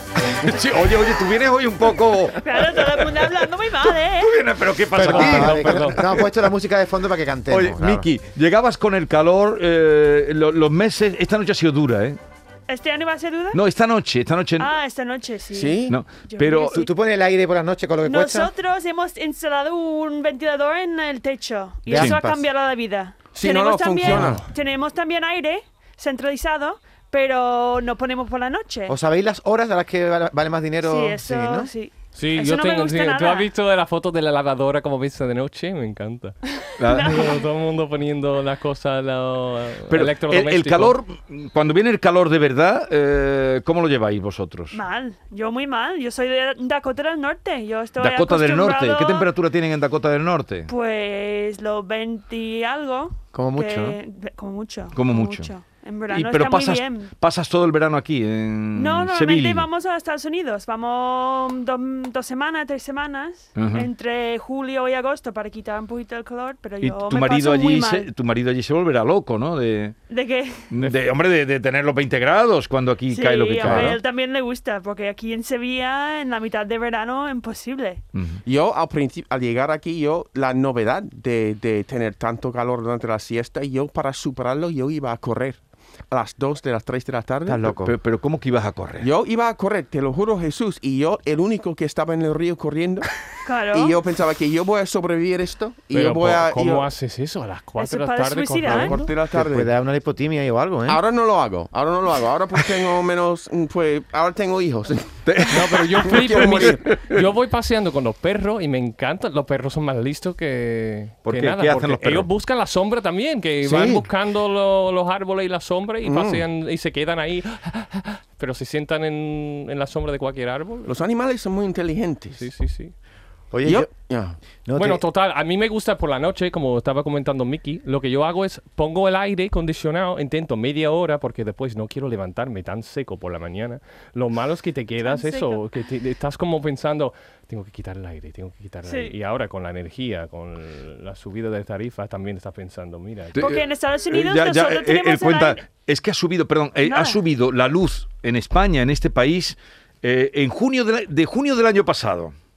Sí, oye, oye, tú vienes hoy un poco. Claro, todo el mundo hablando muy mal, ¿eh? Tú vienes, pero ¿qué pasa Perdón, aquí? Ah, perdón, vale, perdón. que- No, he puesto la música de fondo para que cantemos. Oye, claro. Miki, llegabas con el calor, eh, lo- los meses. Esta noche ha sido dura, ¿eh? ¿Este año va a ser duda? No, esta noche, esta noche. Ah, esta noche sí. Sí. no, yo pero. creo que ¿Tú, tú pones el aire por las noches con lo que cuesta? Nosotros hemos instalado un ventilador en el techo y De eso ha ampas. cambiado la vida. Sí, no, no, también, funciona. Tenemos también aire centralizado, pero no ponemos por la noche. ¿Os sabéis las horas a las que val- vale más dinero? sí, eso ¿no? sí. Sí, Eso yo no me tengo. gusta sí, ¿Tú nada. has visto de la foto de la lavadora como viste de noche? Me encanta. la- Todo el mundo poniendo las cosas, los pero el- el, electrodomésticos. calor, cuando viene el calor de verdad, eh, ¿cómo lo lleváis vosotros? Mal, yo muy mal. Yo soy de Dakota del Norte. Yo estoy Dakota del Norte, ¿qué acostumbrado, temperatura tienen en Dakota del Norte? Pues los 20 y algo. Como mucho, que- como mucho. Como mucho. En Y- verano pero está pasas, muy bien. pasas todo el verano aquí, en No, normalmente Mm, Sevilla. vamos a Estados Unidos. Vamos dos, dos semanas, tres semanas, Ajá. entre julio y agosto para quitar un poquito el calor, pero Y yo tu me marido, paso muy allí mal. se, tu marido allí se volverá loco, ¿no? De, De que... de- hombre, de, de tener los 20 grados cuando aquí Sí, cae lo que a ver, cae. él también le gusta, porque aquí en Sevilla, en la mitad de verano, imposible. Ujú. Yo al principio, al llegar aquí, yo la novedad de, de tener tanto calor durante la siesta, yo para superarlo, yo iba a correr a las 2 de las 3 de la tarde. Estás loco. Pero, pero ¿cómo que ibas a correr? Yo iba a correr, te lo juro Jesús, y yo el único que estaba en el río corriendo, Claro. y yo pensaba que yo voy a sobrevivir esto, y Pero, yo voy po- a... ¿Cómo yo- haces eso? A las 4 Eso de la para ¿eh? tarde. suicidar. a las corriendo? cuatro de la Te puede tarde. dar una lipotimia o algo, ¿eh? Ahora no lo hago, ahora no lo hago, ahora pues tengo menos, mm, pues ahora tengo hijos. No, pero yo flipo. quiero mis- morir. yo voy paseando con los perros y me encantan. Los perros son más listos que, ¿Por que qué? nada. ¿Qué hacen porque los perros? Ellos buscan la sombra también, que Sí. van buscando lo- los árboles y la sombra Mm. y pasean y se quedan ahí. Pero se sientan en, en la sombra de cualquier árbol. Los animales son muy inteligentes. Sí, sí, sí. Oye, Yo- yo- Ya. no bueno, te- total, a mí me gusta por la noche, como estaba comentando Mickey, lo que yo hago es pongo el aire acondicionado, intento media hora, porque después no quiero levantarme tan seco por la mañana. Lo malo es que te quedas Tan eso, seco. que te- estás como pensando, tengo que quitar el aire, tengo que quitar el Sí. aire. Y ahora con la energía, con la subida de tarifas, también estás pensando, mira, Te- Porque en Estados Eh, Unidos ya- ya, nosotros eh, tenemos él el cuenta, aire- es que ha subido, perdón, eh, ha Nada. subido la luz en España, en este país, eh, en junio de, de junio del año pasado